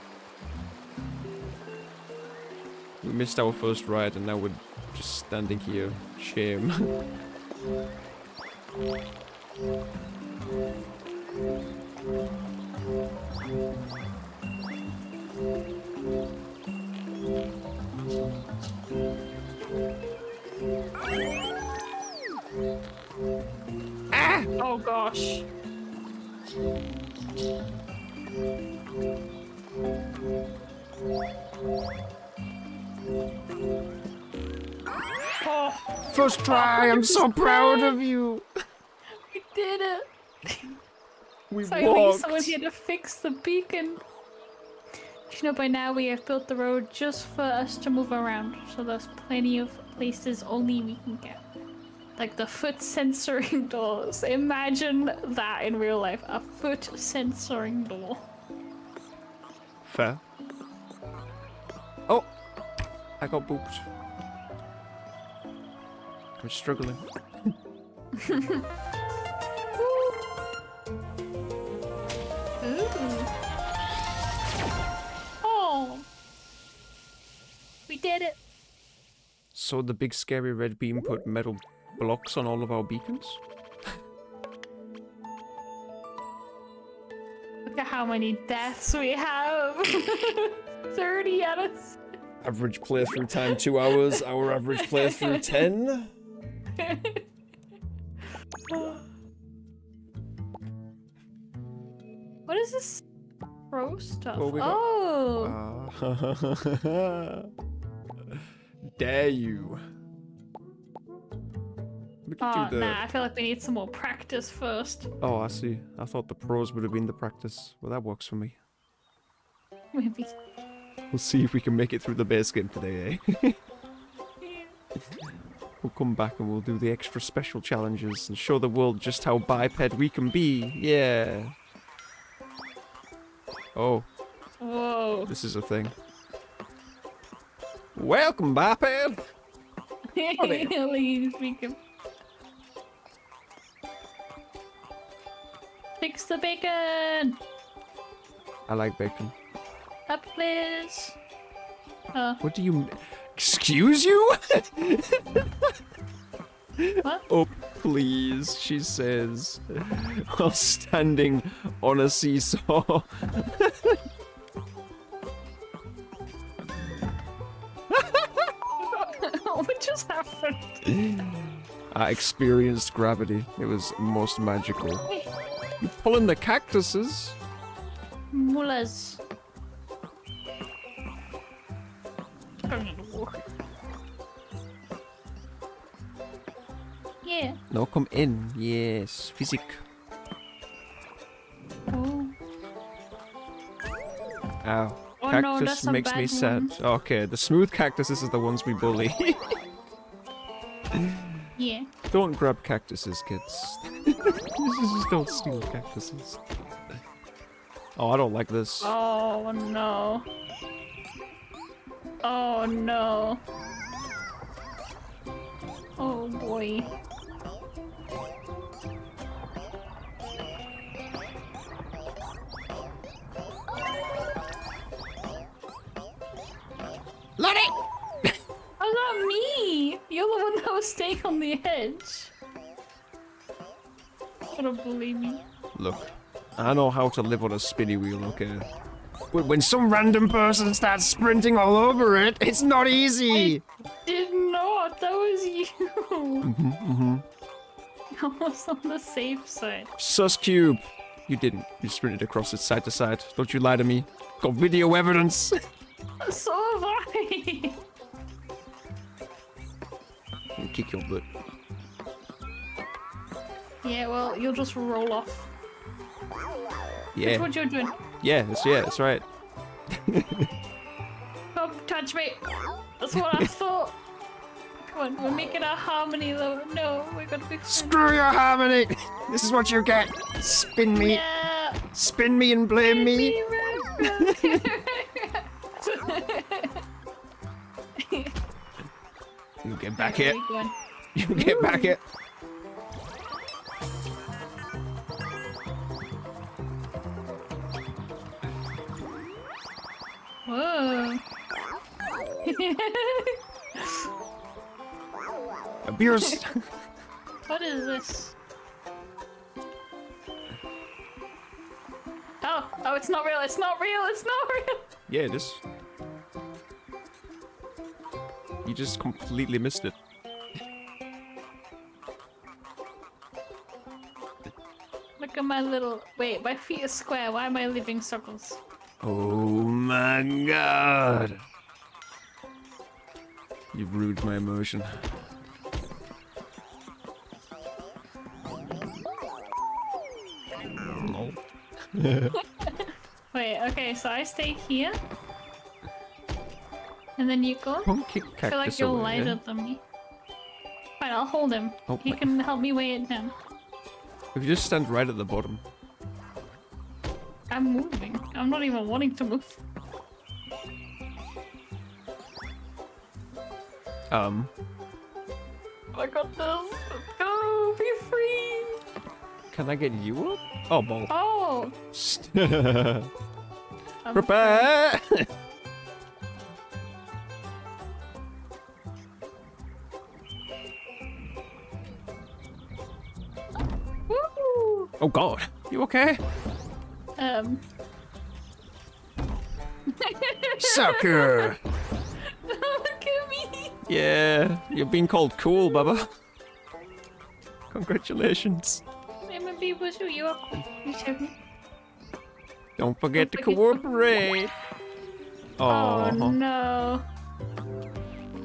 Missed our first ride and now we're just standing here. Shame. ah! Oh gosh. First try! I'm so proud of you! we did it. We So I need walked! someone here to fix the beacon. You know, by now we have built the road just for us to move around, so there's plenty of places only we can get. Like the foot censoring doors. Imagine that in real life. A foot censoring door. Fair. Oh! I got booped. I'm struggling. Oh. We did it. So the big scary red beam put metal blocks on all of our beacons? Look at how many deaths we have. 30 out of Average playthrough time 2 hours, our average playthrough 10? What is this pro stuff? Well, we oh, Uh, dare you. Oh the... nah. I feel like we need some more practice first. Oh, I see. I thought the pros would have been the practice. Well, that works for me. Maybe. We'll see if we can make it through the base game today, eh? We'll come back and we'll do the extra special challenges and show the world just how biped we can be. Yeah. Oh, Whoa. this is a thing. Welcome, biped. Please, we can fix the bacon. I like bacon. Up, please. Uh, What do you? Excuse you? what? Oh, please, she says, while standing on a seesaw. what just happened? I experienced gravity. It was most magical. You pulling the cactuses? Mullahs. Yeah. Oh. Oh, no, come in. Yes, physic. Oh. Ow. Oh Cactus that's some makes me bad sad. ones. Okay, the smooth cactuses are the ones we bully. Yeah. don't grab cactuses, kids. Just don't steal cactuses. Oh, I don't like this. Oh no. Oh no. Oh boy. on the edge. Don't believe me. Look, I know how to live on a spinny wheel, okay? But when some random person starts sprinting all over it, it's not easy! I Did not. That was you. Mm-hmm, mm-hmm. I was on the safe side. Sus Cube! You didn't. You sprinted across it side to side. Don't you lie to me. Got video evidence! So have I. I'll kick your butt. yeah. Well, you'll just roll off. That's Yeah. what you're doing. Yeah, that's, yeah, that's right. Come oh, touch me. That's what I thought. Come one. We're making our harmony though. No, we're gonna be friends. Screw your harmony! This is what you get. Spin me, Yeah. spin me and blame me. You get back here. You get back here. Whoa. Abuse. what is this? Oh, oh, it's not real. It's not real. It's not real. yeah, this. You just completely missed it. Look at my little. Wait, my feet are square. Why am I living circles? Oh my god. You've ruined my emotion. Wait, okay, so I stay here. And then you go. Don't kick I feel like you'll away, lighter yeah? than me. Fine, I'll hold him. Oh, he my- can help me weigh it down. If you just stand right at the bottom. I'm moving. I'm not even wanting to move. Um, I got this. Let's go. Be free. can I get you up? Oh, ball. Oh. Prepare! oh god, you okay? Um. Sucker! Look at me. Yeah, you're being called cool, Baba. Congratulations. I'm a bee. You are. You showed. Don't forget to cooperate. Oh Oh, no.